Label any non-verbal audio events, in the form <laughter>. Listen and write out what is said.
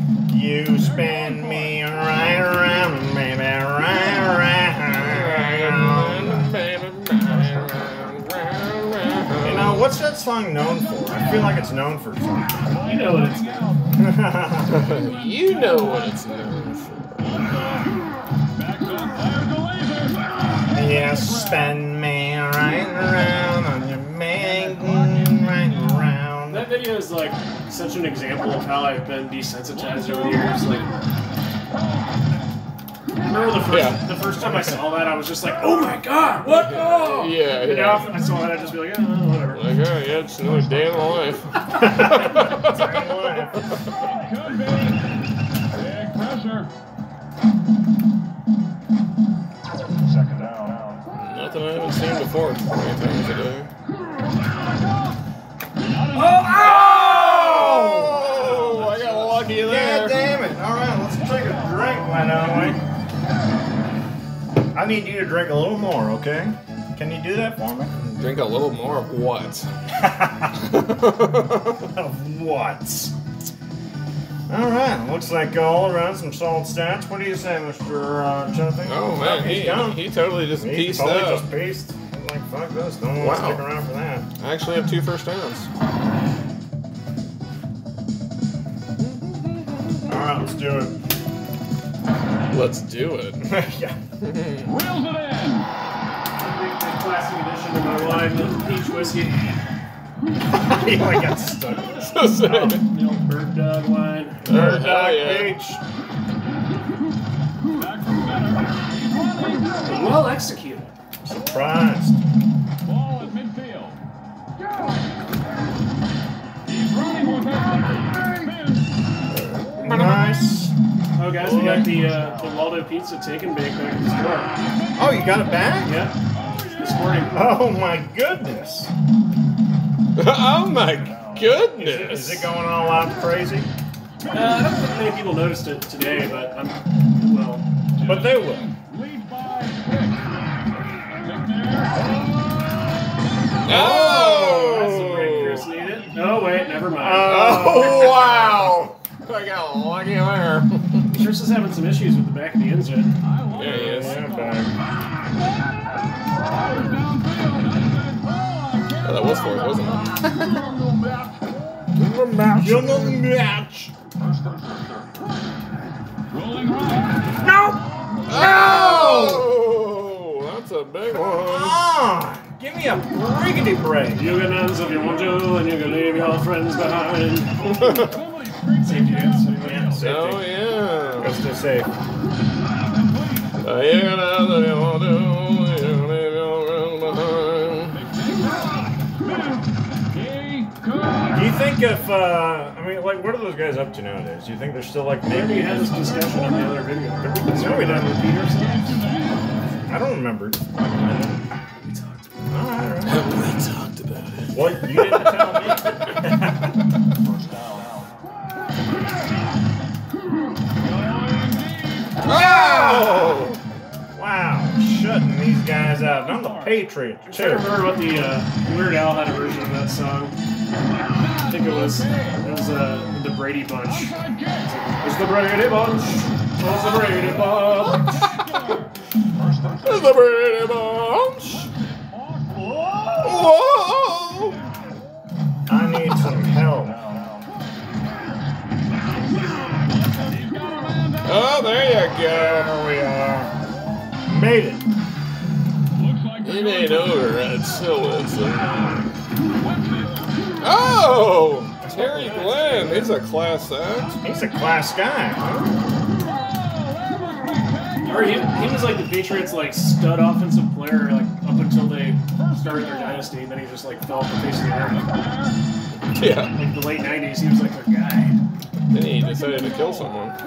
you spin me right around, baby, right around. You know, what's that song known for? I feel like it's known for something. You know what it's <laughs> you know what it's known for. You spin me right around on your man right around. That video is like such an example of how I've been desensitized over the years. Like, I remember the first Yeah. the first time I saw that, I was just like, "Oh my god, what?" Oh! Yeah, And now if I saw that, I'd just be like, "Oh, whatever." Like, oh, yeah, it's another day in the life. <laughs> Could be. Big pressure. I haven't seen before 20 times a day. Oh! oh! I got lucky there. God damn it. All right, let's take a drink, why don't? I need you to drink a little more, okay? Can you do that for me? Drink a little more of what? <laughs> of what? All right, looks like all around some solid stats. What do you say, Mr. Uh, Jonathan? Oh man, he's he, gone. he totally just He's pieced totally out. just pieced. I'm like, fuck this. Don't want to stick around for that. I actually have two first downs. All right, let's do it. Let's do it. <laughs> yeah. Reels it in. Big, big classic edition of my wine, the peach whiskey, he like got stuck. so sick. the old bird dog wine. Oh, Bird hell dog yeah. beach. Back from center. He's running. Well executed. Surprised. Ball at midfield. He's running with it. Spin. Nice. Oh, guys, we got the uh, the Waldo Pizza take and bake back at the store. Oh, you got it back? Yeah, this morning. Oh my goodness. <laughs> oh my goodness. is it going all out crazy? Uh, I don't think many people noticed it today, but I'm well. But they will. Lead by six. McNair. That's the break Oh! Chris needed. No, wait, never mind. Oh wow! I got lucky there. Chris is having some issues with the back of the engine. Yeah, he is. Yeah. Oh, that was fourth, wasn't it? You're the match. Rolling right. No! Oh! That's a big one. Ah, give me a briggity break. You can answer if you want to, and you can leave your friends behind. Somebody <laughs> Safety dance. Yeah, safety. Oh yeah. Go stay safe. Uh, you can have what you want to, think if, uh, I mean, like, what are those guys up to nowadays? Do you think they're still like Maybe maybe? we had this discussion on the other video. No, we didn't. repeat. I don't remember. We talked. All right, all right. We talked about it. Well, you didn't tell me. <laughs> Oh! wow, shutting these guys out. And I'm the Patriot, I'm trying to what the uh, Weird Al had a version of that song. I think it was it was uh, the Brady Bunch. It's the Brady Bunch. It's the Brady Bunch. It's the Brady Bunch. Whoa! I need some help. Oh, there you go. There we are. Made it. Looks like It ain't over until it's over. Oh! Terry Glenn, he's a class act. He's a class guy. Or he, he was like the Patriots like stud offensive player like up until they started their dynasty, and then he just like fell off the face of the earth. <laughs> Yeah. Like the late '90s, he was like their guy. Then he decided to kill someone.